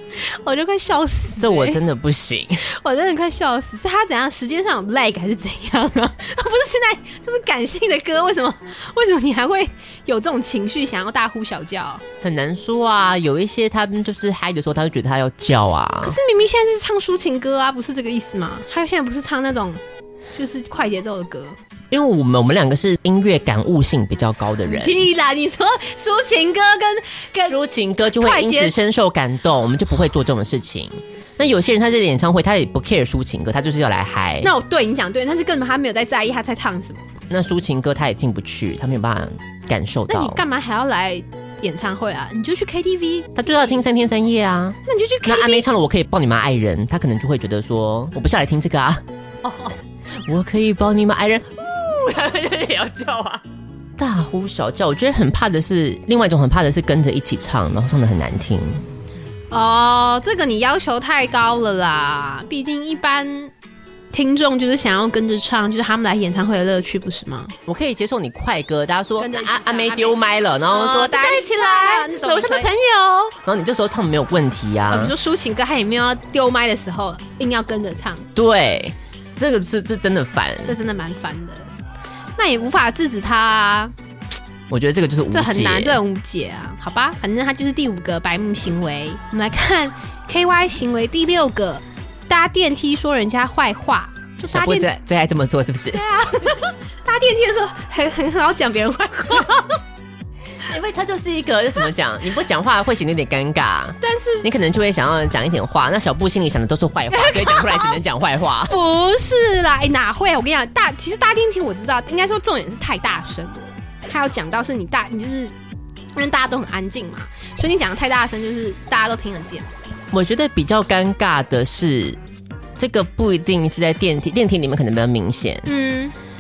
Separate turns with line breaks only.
我就快笑死、欸。
这我真的不行。
我真的快笑死，是他怎样时间上有 lag 还是怎样啊？ 不是现在就是感性的歌，为什么为什么你还会有这种情绪，想要大呼小叫？
很难说啊，有一些他们就是嗨的时候，他就觉得他要叫啊。
可是明明现在是唱抒情歌啊，不是这个意思吗？还有现在不是唱那种就是快节奏的歌？
因为我们我们两个是音乐感悟性比较高的人，
屁啦！你说抒情歌跟跟
抒情歌就会因
哎快
此
节
深受感动，我们就不会做这种事情。那有些人他这个演唱会他也不 care 抒情歌，他就是要来嗨。
那我对你讲对，但是根本他没有在在意他在唱什么。
那抒情歌他也进不去，他没有办法感受
那你
到。
干嘛还要来演唱会啊？你就去 KTV，
他就要听三天三夜啊。
那你就去 K
那阿妹唱了《我可以抱你们爱人》，他可能就会觉得说，我不是要来听这个 啊。我可以抱你们爱人，呜， 他也要叫啊，大呼小叫。我觉得很怕的是，另外一种很怕的是跟着一起唱，然后唱的很难听。
哦，这个你要求太高了啦，毕竟一般。听众就是想要跟着唱，就是他们来演唱会的乐趣，不是吗？
我可以接受你快歌，大家说啊
跟着一起
阿
唱
阿妹丢麦了，然后说
哦
大家一起来
大家一起，来
楼上的朋友，然后你这时候唱没有问题
我
啊
哦们。说抒情歌，他也没有要丢麦的时候，硬要跟着唱，
对，这个是这真的烦，
这真的蛮烦的。那也无法制止他、啊，
我觉得这个就是无解。
这很难，这很无解啊。好吧，反正他就是第五个白目行为。我们来看 K Y 行为第六个，搭电梯说人家坏话，就
小
搭
波
电
最爱最爱这么做，是不是？
啊搭电梯的时候很很好讲别人坏话，。
因为他就是一个怎么讲，你不讲话会显得有点尴尬，但是你可能就会想要讲一点话。那小布心里想的都是坏话，所以讲出来只能讲坏话
不是啦，哎哪会？我跟你讲，大其实搭电梯我知道，应该说重点是太大声了。他有讲到是你大，你就是因为大家都很安静嘛，所以你讲的太大声，就是大家都听得见。
我觉得比较尴尬的是，这个不一定是在电梯，电梯里面可能比较明显。
嗯，